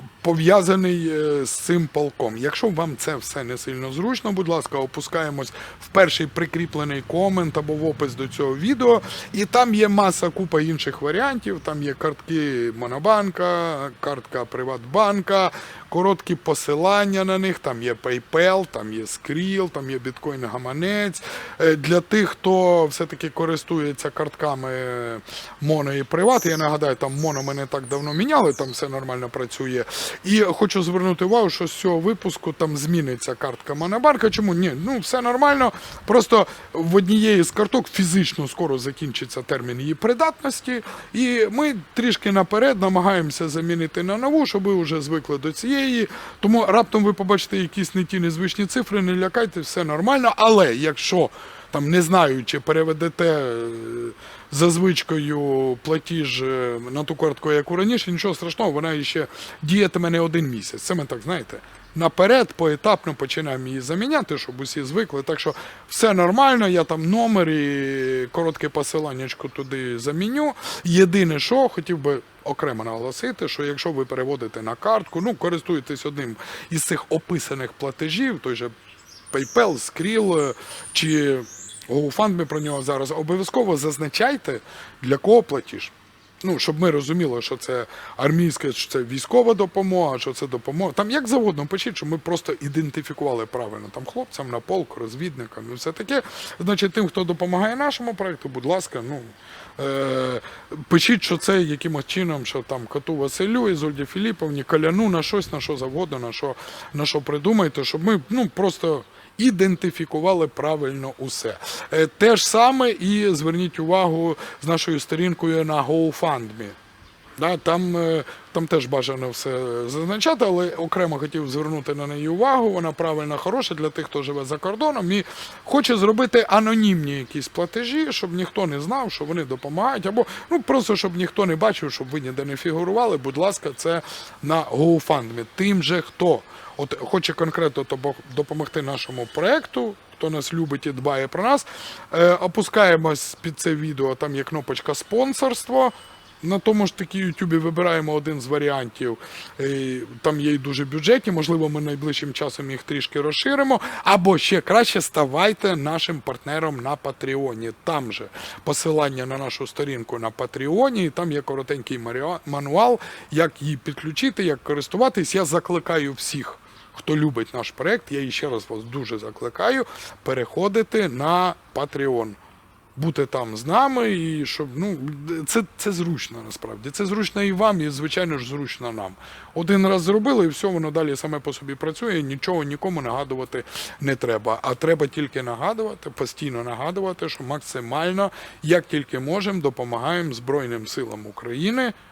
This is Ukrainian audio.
пов'язаний е, з цим полком. Якщо вам це все не сильно зручно, будь ласка, опускаємось в перший прикріплений комент або в опис до цього відео. І там є маса купа інших варіантів. Там є картки Монобанка, картка Приватбанка, короткі посилання на них. Там є PayPal, там є Skrill, там є біткоін гаманець. Е, Для тих, хто все-таки користується картками Моно і Приват, я нагадаю, там Моно ми не так давно міняли, там все нормально працює. І хочу звернути увагу, що з цього випуску там зміниться картка Монобанка. Чому ні? Ну все нормально. Просто в однієї з карток фізично скоро закінчиться термін її придатності, і ми трішки наперед намагаємося замінити на нову, щоб ви вже звикли до цієї. Тому раптом ви побачите якісь не ті незвичні цифри, не лякайте, все нормально. Але якщо там не знаю, чи переведете е, за звичкою платіж е, на ту картку, як у раніше, нічого страшного, вона ще діятиме не один місяць. Це ми так знаєте. Наперед поетапно починаємо її заміняти, щоб усі звикли. Так що все нормально, я там номер і коротке посиланнячко туди заміню. Єдине, що хотів би окремо наголосити, що якщо ви переводите на картку, ну користуєтесь одним із цих описаних платежів, той же PayPal, Skrill чи GoFundMe про нього зараз, обов'язково зазначайте, для кого платіж. Ну, щоб ми розуміли, що це армійська, що це військова допомога, що це допомога. Там як завгодно пишіть, щоб ми просто ідентифікували правильно там хлопцям на полк, розвідникам і все таке. Значить, тим, хто допомагає нашому проекту, будь ласка, ну е- пишіть, що це якимось чином, що там коту Василю, Ізольді Філіповні, Каляну на щось, на що завгодно, на що, на що придумайте, щоб ми ну просто ідентифікували правильно усе. Е, Те ж саме і зверніть увагу з нашою сторінкою на GoFundMe. Да, там, е, там теж бажано все зазначати, але окремо хотів звернути на неї увагу. Вона правильно хороша для тих, хто живе за кордоном і хоче зробити анонімні якісь платежі, щоб ніхто не знав, що вони допомагають, або ну просто щоб ніхто не бачив, щоб ви ніде не фігурували. Будь ласка, це на GoFundMe. Тим же хто от хоче конкретно допомогти нашому проекту. Хто нас любить і дбає про нас, е, опускаємось під це відео. Там є кнопочка спонсорство. На тому ж таки Ютубі вибираємо один з варіантів. Там є й дуже бюджетні, можливо, ми найближчим часом їх трішки розширимо. Або ще краще ставайте нашим партнером на Патреоні. Там же посилання на нашу сторінку на Патреоні, і там є коротенький мануал, як її підключити, як користуватись. Я закликаю всіх. Хто любить наш проект, я ще раз вас дуже закликаю переходити на Patreon. Бути там з нами, і щоб ну це, це зручно насправді. Це зручно і вам, і звичайно ж зручно нам. Один раз зробили, і все, воно далі саме по собі працює. Нічого нікому нагадувати не треба. А треба тільки нагадувати, постійно нагадувати, що максимально, як тільки можемо, допомагаємо Збройним силам України.